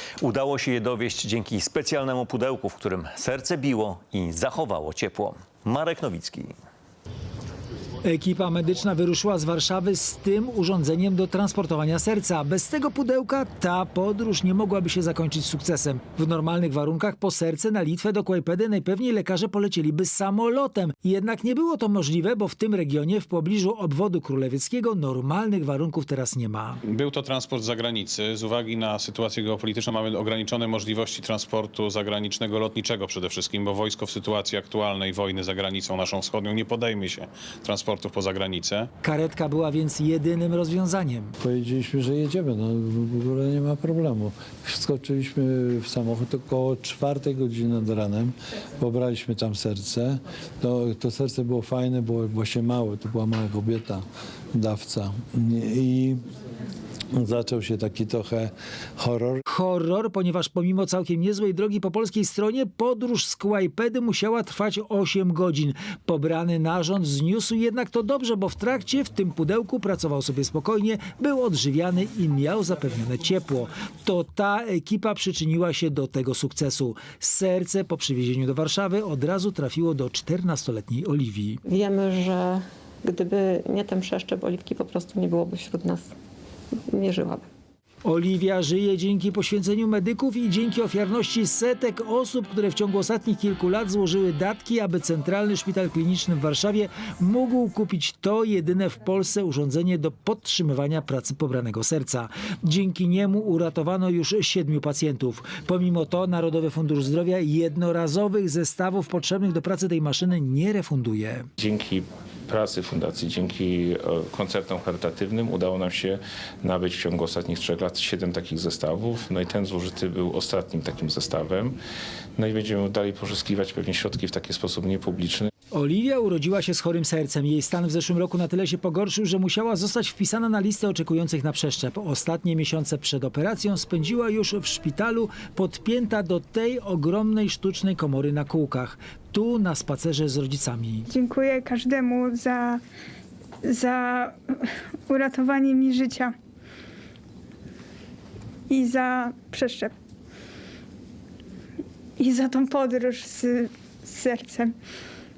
Udało się je dowieść dzięki specjalnemu pudełku, w którym serce biło i zachowało ciepło. Marek Nowicki. Ekipa medyczna wyruszyła z Warszawy z tym urządzeniem do transportowania serca. Bez tego pudełka ta podróż nie mogłaby się zakończyć sukcesem. W normalnych warunkach po serce na Litwę do Kłajpedy najpewniej lekarze polecieliby samolotem. Jednak nie było to możliwe, bo w tym regionie w pobliżu obwodu królewieckiego normalnych warunków teraz nie ma. Był to transport z zagranicy. Z uwagi na sytuację geopolityczną mamy ograniczone możliwości transportu zagranicznego, lotniczego przede wszystkim, bo wojsko w sytuacji aktualnej wojny za granicą naszą wschodnią nie podejmie się transportów poza granicę. Karetka była więc jedynym rozwiązaniem. Powiedzieliśmy, że jedziemy, no w ogóle nie ma problemu. Wskoczyliśmy w samochód około czwartej godziny nad ranem, pobraliśmy tam serce. To, to serce było fajne, było właśnie małe, to była mała kobieta, dawca. I zaczął się taki trochę horror. Horror, ponieważ pomimo całkiem niezłej drogi po polskiej stronie, podróż z Kłajpedy musiała trwać 8 godzin. Pobrany narząd zniósł jednak to dobrze, bo w trakcie w tym pudełku pracował sobie spokojnie, był odżywiany i miał zapewnione ciepło. To ta ekipa przyczyniła się do tego sukcesu. Serce po przywiezieniu do Warszawy od razu trafiło do 14-letniej Oliwii. Wiemy, że gdyby nie ten przeszczep, Oliwki po prostu nie byłoby wśród nas. Nie żyłaby. Oliwia żyje dzięki poświęceniu medyków i dzięki ofiarności setek osób, które w ciągu ostatnich kilku lat złożyły datki, aby Centralny Szpital Kliniczny w Warszawie mógł kupić to jedyne w Polsce urządzenie do podtrzymywania pracy pobranego serca. Dzięki niemu uratowano już siedmiu pacjentów. Pomimo to Narodowy Fundusz Zdrowia jednorazowych zestawów potrzebnych do pracy tej maszyny nie refunduje. Dzięki pracy fundacji, dzięki e, koncertom charytatywnym udało nam się nabyć w ciągu ostatnich trzech lat siedem takich zestawów. No i ten zużyty był ostatnim takim zestawem. No i będziemy dalej poszukiwać pewnie środki w taki sposób niepubliczny. Oliwia urodziła się z chorym sercem. Jej stan w zeszłym roku na tyle się pogorszył, że musiała zostać wpisana na listę oczekujących na przeszczep. Ostatnie miesiące przed operacją spędziła już w szpitalu, podpięta do tej ogromnej sztucznej komory na kółkach. Tu na spacerze z rodzicami. Dziękuję każdemu za, za uratowanie mi życia i za przeszczep. I za tą podróż z, z sercem.